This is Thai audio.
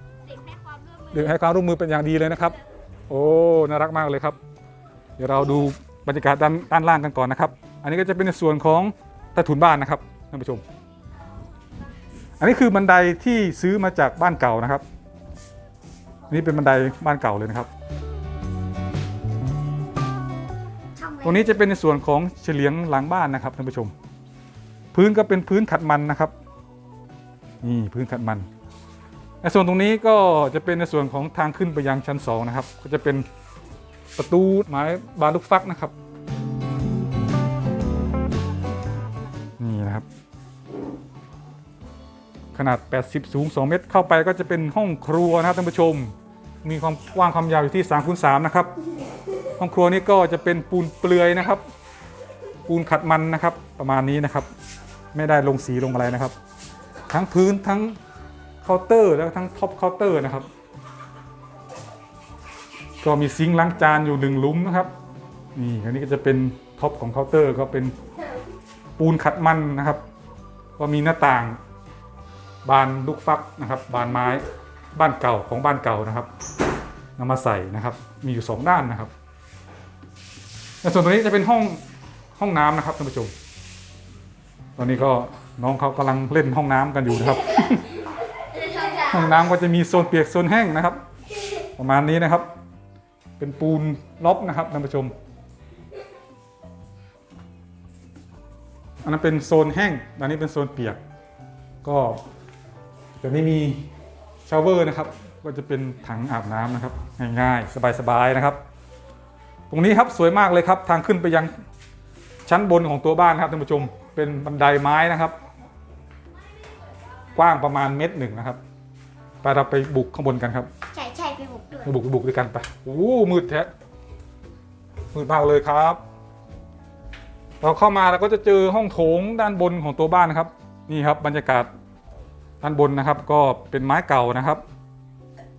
เด็กให้ความร่วมมือเด็กให้ความร่วมมือเป็นอย่างดีเลยนะครับ โอ้น่ารักมากเลยครับ เดี๋ยวเราดูบรรยากาศด้านด้านล่างกันก่อนนะครับ อันนี้ก็จะเป็นในส่วนของใต้ถุนบ้านนะครับท่านผู้ชม อันนี้คือบันไดที่ซื้อมาจากบ้านเก่านะครับอันนี่เป็นบันไดบ้านเก่าเลยนะครับทำไว้ตรงนี้จะเป็นในส่วนของเฉลียงหลังบ้านนะครับท่านผู้ชม พื้นก็เป็นพื้นขัดมันนะครับนี่พื้นขัดมันในส่วนตรงนี้ก็จะเป็นในส่วนของทางขึ้นไปยังชั้น2นะครับ ก็จะเป็นประตูไม้บานลูกฟักนะครับ ขนาด 80 สูง 2 เมตร เข้าไปก็จะเป็นห้องครัวนะครับท่านผู้ชม มีความกว้างความยาวอยู่ที่3คูณ3นะครับ ห้องครัวนี้ก็จะเป็นปูนเปลือยนะครับ ปูนขัดมันนะครับ ประมาณนี้นะครับ ไม่ได้ลงสีลงอะไรนะครับ ทั้งพื้นทั้งเคาน์เตอร์แล้วก็ทั้งท็อปเคาน์เตอร์นะครับ ก็มีซิงค์ล้างจานอยู่หนึ่งลุมนะครับ นี่อันนี้ก็จะเป็นท็อปของเคาน์เตอร์ก็เป็นปูนขัดมันนะครับ ก็มีหน้าต่าง บานลูกฟักนะครับ บานไม้บ้านเก่าของบ้านเก่านะครับนำมาใส่นะครับ มีอยู่สองด้านนะครับในส่วนตรงนี้จะเป็นห้องห้องน้ำนะครับท่านผู้ชม ตอนนี้ก็น้องเขากำลังเล่นห้องน้ำกันอยู่นะครับ ห้องน้ำก็จะมีโซนเปียกโซนแห้งนะครับ ประมาณนี้นะครับ เป็นปูนล็อบนะครับท่านผู้ชม อันนั้นเป็นโซนแห้งอันนี้เป็นโซนเปียก ก็ เดี๋ยวนี้มีชาวเวอร์นะครับ ก็จะเป็นถังอาบน้ำนะครับ ง่ายๆ สบายๆนะครับ ตรงนี้ครับสวยมากเลยครับ ทางขึ้นไปยังชั้นบนของตัวบ้านครับท่านผู้ชม เป็นบันไดไม้นะครับ กว้างประมาณเมตรหนึ่งนะครับไปเราไปบุกข้างบนกันครับ ใช่ใช่ไปบุกด้วยไปบุกไปบุกด้วยกันไปโอ้โหมืดแท้มืดมากเลยครับเราเข้ามาเราก็จะเจอห้องโถงด้านบนของตัวบ้านนะครับ นี่ครับบรรยากาศ ด้านบนนะครับก็เป็นไม้เก่านะครับ